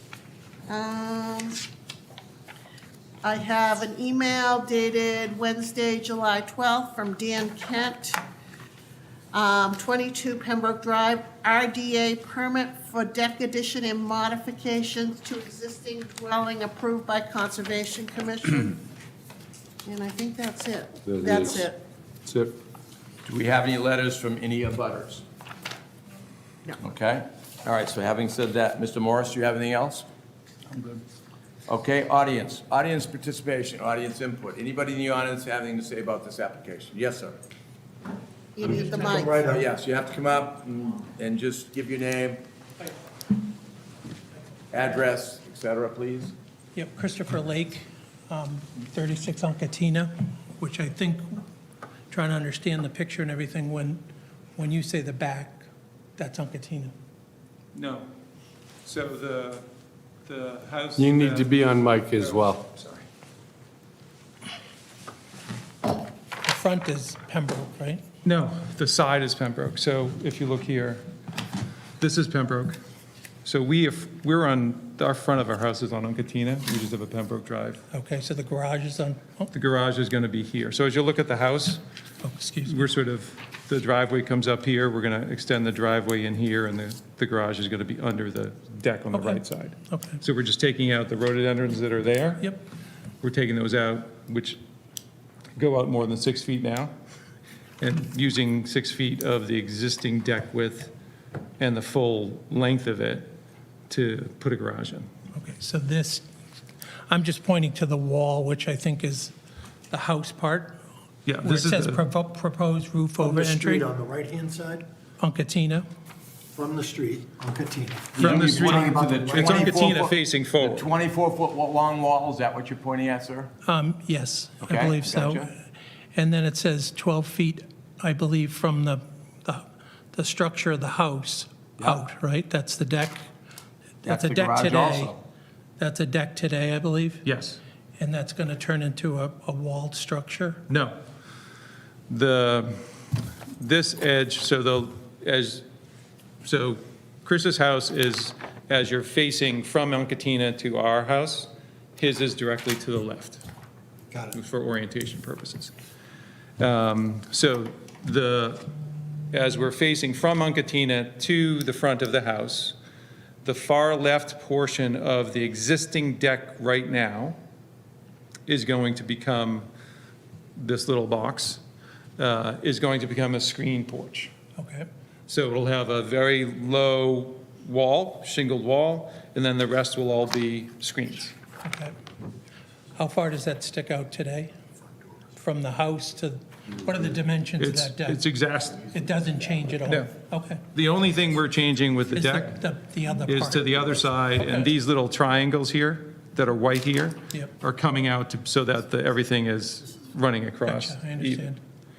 Um, I have an email dated Wednesday, July 12th from Dan Kent, um, 22 Pembroke Drive, RDA permit for deck addition and modifications to existing dwelling approved by Conservation Commission. And I think that's it. That That's is- it. That's it. Do we have any letters from any of butters? No. Okay, all right, so having said that, Mr. Morris, do you have anything else? I'm good. Okay, audience, audience participation, audience input. Anybody in the audience have anything to say about this application? Yes, sir. You need the mic. Uh, Yes, you have to come up and- and just give your name, address, et cetera, please. Yep, Christopher Lake, um, 36 Uncatina, which I think, trying to understand the picture and everything, when, when you say the back, that's Uncatina. No. So the, the house. You need that- to be on mic as well. Sorry. The front is Pembroke, right? No, the side is Pembroke. So if you look here, this is Pembroke. So we, have we're on, our front of our house is on Uncatina. We just have a Pembroke Drive. Okay, so the garage is on, oh, The garage is going to be here. So as you look at the house, oh, excuse me. we're sort of, the driveway comes up here. We're going to extend the driveway in here, and the, the garage is going to be under the deck on the Okay. right side. Okay, So we're just taking out the rhododendrons that are there. yep, We're taking those out, which go out more than six feet now, and using six feet of the existing deck width and the full length of it to put a garage in. okay, so this, I'm just pointing to the wall, which I think is the house part. Yeah, Where it this is says the, propo- proposed roof From over the street entry, on the right-hand side, Uncatina. from the street on Katina. from the street, pointing to the it's on 24 Katina foot- facing The forward. 24-foot long wall, is that what you're pointing at, sir? Um, Yes, Okay, I believe so. gotcha. And then it says 12 feet, I believe, from the, the- the structure of the house out, right? That's the deck? That's a the deck garage today. also. That's a deck today, I believe, Yes, and that's going to turn into a, a walled structure? no. The, this edge, so the, as, so Chris's house is, as you're facing from Uncatina to our house, his is directly to the left. Got it. for orientation purposes. Um, So the, as we're facing from Uncatina to the front of the house, the far left portion of the existing deck right now is going to become, this little box, uh, is going to become a screen porch. Okay, So it'll have a very low wall, shingled wall, and then the rest will all be screens. okay. How far does that stick out today? From the house to, what are the dimensions of It's, that it's deck? exact, It doesn't change at all? No. Okay. the only thing we're changing with the Is deck The, the other part? is to the other side, Okay. and these little triangles here that are white here Yep. are coming out to- so that the- everything is running across. Gotcha, I understand.